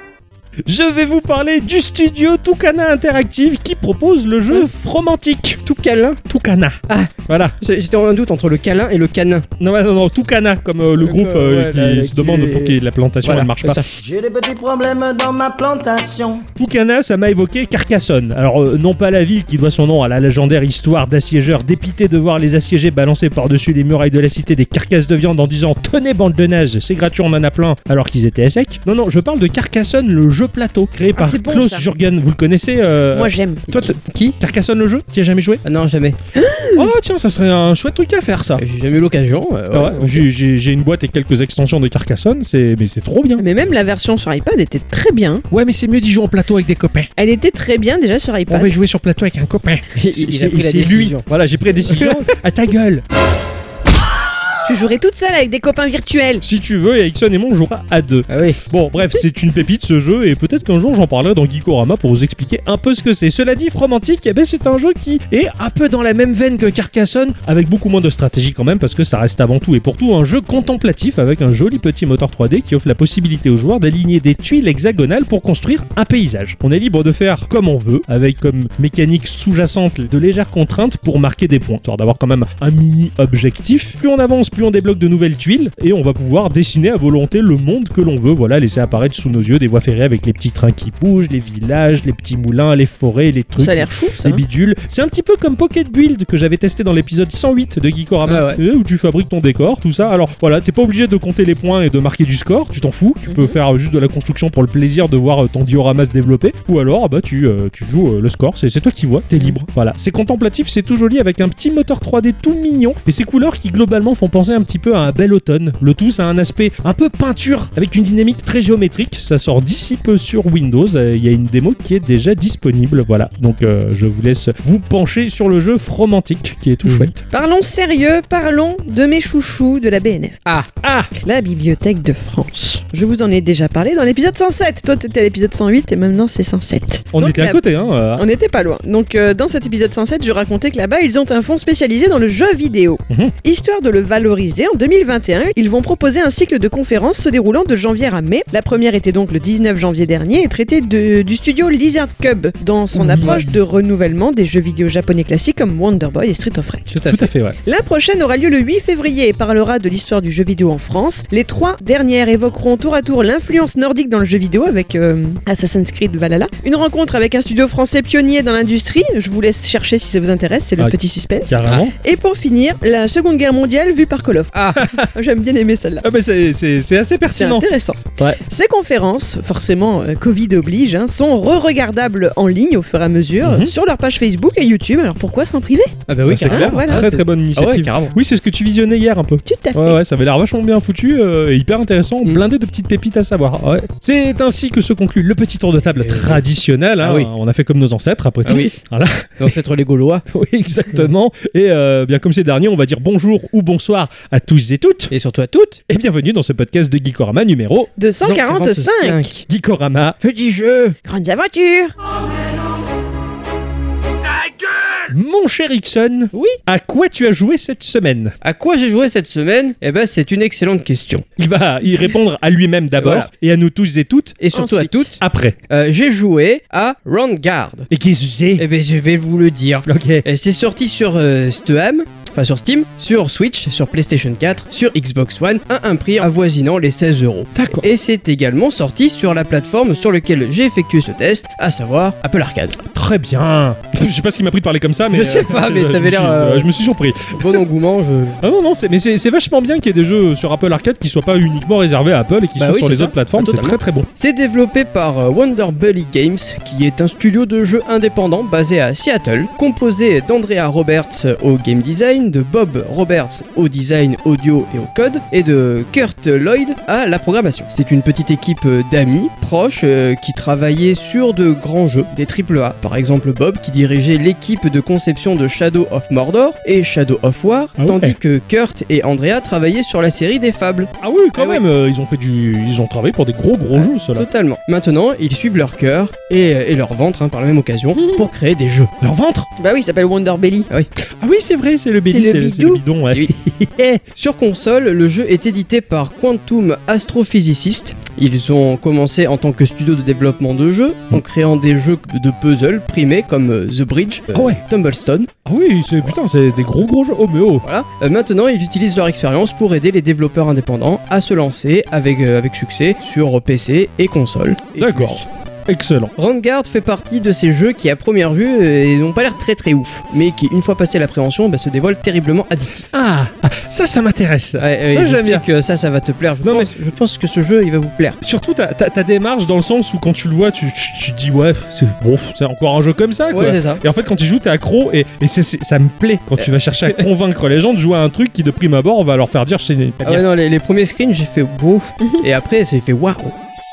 Je vais vous parler du studio Tucana Interactive qui propose le jeu Fromantique. Tout câlin. Tucana. Ah. Voilà. J'ai- J'étais en doute entre le câlin et le canin. Non, non, non, Tucana, comme euh, le Euh, groupe euh, ouais, qui là, se qui demande est- pour qui la plantation Voilà, elle marche c'est pas. ça. J'ai des petits problèmes dans ma plantation. Tucana, ça m'a évoqué Carcassonne. Alors, euh, non pas la ville qui doit son nom à la légendaire histoire d'assiégeurs dépités de voir les assiégés balancer par-dessus les murailles de la cité des carcasses de viande en disant Tenez, bande de nazes, c'est gratuit, on en a plein, alors qu'ils étaient à sec. Non, non, je parle de Carcassonne, le jeu plateau, créé par c'est bon, Klaus ça. Jürgen. Vous le connaissez euh, Moi j'aime. Toi, t- Qui Carcassonne, le jeu Qui a jamais joué Ah non, jamais. Oh, tiens, ça serait un chouette truc à faire, ça. J'ai jamais eu l'occasion. euh, Ah ouais, ouais. j'ai- J'ai j'ai une boîte et quelques extensions de Carcassonne, c'est mais c'est trop bien. Mais même la version sur iPad était très bien. Ouais, mais c'est mieux d'y jouer en plateau avec des copains. Elle était très bien déjà sur On iPad. va y jouer sur plateau avec un copain. Il- C'est- il a c'est- pris la c'est décision. Lui. Voilà, j'ai pris la décision. à ta gueule. Je jouerai toute seule avec des copains virtuels. Si tu veux, et Ixon et moi, on jouera à deux. Ah oui. Bon, bref, c'est une pépite ce jeu, et peut-être qu'un jour j'en parlerai dans Geekorama pour vous expliquer un peu ce que c'est. Cela dit, Fromantique, eh ben, c'est un jeu qui est un peu dans la même veine que Carcassonne, avec beaucoup moins de stratégie quand même, parce que ça reste avant tout et pour tout un jeu contemplatif avec un joli petit moteur 3D qui offre la possibilité aux joueurs d'aligner des tuiles hexagonales pour construire un paysage. On est libre de faire comme on veut, avec comme mécanique sous-jacente de légères contraintes pour marquer des points, histoire d'avoir quand même un mini objectif. Plus on avance, plus on débloque de nouvelles tuiles, et on va pouvoir dessiner à volonté le monde que l'on veut, voilà, laisser apparaître sous nos yeux des voies ferrées avec les petits trains qui bougent, les villages, les petits moulins, les forêts, les trucs. Ça a l'air chou ça. Les bidules. C'est un petit peu comme Pocket Build que j'avais testé dans l'épisode 108 de Geekorama, Ah ouais. euh, où tu fabriques ton décor, tout ça. Alors voilà, t'es pas obligé de compter les points et de marquer du score, tu t'en fous. Tu peux Mhm. faire euh, juste de la construction pour le plaisir de voir euh, ton diorama se développer. Ou alors, ah bah tu, euh, tu joues euh, le score, c'est c'est toi qui vois, t'es libre. Voilà, c'est contemplatif, c'est tout joli avec un petit moteur 3D tout mignon et ces couleurs qui globalement font penser un petit peu à un bel automne. Le tout, ça a un aspect un peu peinture avec une dynamique très géométrique. Ça sort d'ici peu sur Windows. Euh, Il y a une démo qui est déjà disponible. Voilà, donc euh, je vous laisse vous pencher sur le jeu Fromantique qui est tout Mhm. chouette. Parlons sérieux, parlons de mes chouchous de la BNF. Ah. Ah La Bibliothèque de France. Je vous en ai déjà parlé dans l'épisode 107. Toi t'étais à l'épisode 108 et maintenant c'est 107. On Donc, était à la- côté, hein. euh. On n'était pas loin. Donc, euh, dans cet épisode 107, je racontais que là-bas, ils ont un fonds spécialisé dans le jeu vidéo. Mhm. Histoire de le valoriser, en 2021, ils vont proposer un cycle de conférences se déroulant de janvier à mai. La première était donc le 19 janvier dernier et traitait de- du studio Lizard Cub dans son Oui. approche de renouvellement des jeux vidéo japonais classiques comme Wonder Boy et Street of Rage. Tout à Tout fait. à fait, ouais. La prochaine aura lieu le 8 février et parlera de l'histoire du jeu vidéo en France. Les trois dernières évoqueront tour à tour l'influence nordique dans le jeu vidéo avec euh, Assassin's Creed Valhalla. Une rencontre avec un studio français pionnier dans l'industrie. Je vous laisse chercher si ça vous intéresse, c'est le Ah, petit suspense. Carrément. Et pour finir, la Seconde Guerre mondiale vue par Call of. Ah. J'aime bien aimer celle-là. Ah bah c'est- c'est c'est assez C'est pertinent. intéressant. Ouais. Ces conférences, forcément euh, Covid oblige, hein, sont re-regardables en ligne au fur et à mesure Mhm. euh, sur leur page Facebook et YouTube. Alors pourquoi s'en priver Ah bah oui, Ouais, c'est carrément. clair. voilà, très c'est- très bonne Ah ouais, initiative. carrément. oui, c'est ce que tu visionnais hier un peu. Tout à fait. Ouais, ouais, ça avait l'air vachement bien foutu euh, et hyper intéressant, Mm. blindé de petites pépites à savoir. Ah Ouais. C'est ainsi que se conclut le petit tour de table Et- traditionnel. hein. Ah oui. On a fait comme nos ancêtres, après tout. Ah oui. Voilà. L'ancêtre les Gaulois. Oui, exactement. Et euh, bien comme ces derniers, on va dire bonjour ou bonsoir à tous et toutes. Et surtout à toutes. Et bienvenue dans ce podcast de Geekorama numéro 245 Geekorama. Petit jeu Grandes aventures Mon cher Ixon, Oui. à quoi tu as joué cette semaine À quoi j'ai joué cette semaine Eh ben, c'est une excellente question. Il va y répondre à lui-même d'abord Voilà. et à nous tous et toutes Et surtout Ensuite. à toutes, après. euh, j'ai joué à Roundguard. Et qu'est-ce que Eh c'est ben, je vais vous le dire. Ok. Et c'est sorti sur euh, Steam, enfin sur Steam, sur Switch, sur PlayStation 4, sur Xbox One, à un prix avoisinant les 16 euros. D'accord. Et c'est également sorti sur la plateforme sur laquelle j'ai effectué ce test, à savoir Apple Arcade. Très bien. Je sais pas ce qui m'a pris de parler comme ça, mais Je sais pas, mais je- je t'avais me l'air, suis- euh, Je me suis surpris. Bon engouement, je... Ah non non, c'est mais c'est c'est vachement bien qu'il y ait des jeux sur Apple Arcade qui soient pas uniquement réservés à Apple et qui Bah soient oui, sur c'est les ça. autres plateformes. Ah, c'est totalement. très très bon. C'est développé par euh, Wonder Bully Games, qui est un studio de jeux indépendant basé à Seattle, composé d'Andrea Roberts au game design, Anderson, de Bob Roberts au design audio et au code, et de Kurt Lloyd à la programmation. C'est une petite équipe d'amis proches euh, qui travaillait sur de grands jeux, des AAA. Par exemple Bob qui dirigeait l'équipe de conception de Shadow of Mordor et Shadow of War, Ah ouais. tandis que Kurt et Andrea travaillaient sur la série des fables. Ah oui, quand Ah oui. même, euh, ils ont fait du, ils ont travaillé pour des gros gros jeux, ceux-là. Totalement. Maintenant, ils suivent leur cœur et, et leur ventre hein, par la même occasion pour créer des jeux. Mmh. Leur ventre Bah oui, il s'appelle Wonder Belly. Ah oui, c'est vrai, c'est le bidou, le bidou. bidon. ouais. Oui. Sur console, le jeu est édité par Quantum Astrophysicist. Ils ont commencé en tant que studio de développement de jeux Mmh. en créant des jeux de puzzle primés comme euh, The Bridge, euh, Ah ouais. Tumblestone. Ah oui, c'est putain, c'est des gros gros jeux. Oh mais oh. Voilà. Euh, maintenant, ils utilisent leur expérience pour aider les développeurs indépendants à se lancer avec, euh, avec succès sur PC et console. Et D'accord. plus. Excellent. Vanguard fait partie de ces jeux qui, à première vue, euh, n'ont pas l'air très très ouf, mais qui, une fois passé l'appréhension, bah, se dévoilent terriblement addictifs. Ah, ah, ça, ça m'intéresse. Ouais, ça ouais, je j'aime sais bien. que ça, ça va te plaire. Je, Non, pense, je pense que ce jeu, il va vous plaire. Surtout ta, ta, ta démarche dans le sens où quand tu le vois, tu, tu, tu dis ouais, c'est bon, c'est encore un jeu comme ça quoi. Ouais, c'est ça. et en fait, quand tu joues, t'es accro et, et c'est- c'est- ça me plaît quand tu vas chercher à convaincre les gens de jouer à un truc qui, de prime abord, va leur faire dire c'est une- Ah ouais, non, les, les premiers screens, j'ai fait beau. et après, j'ai fait waouh.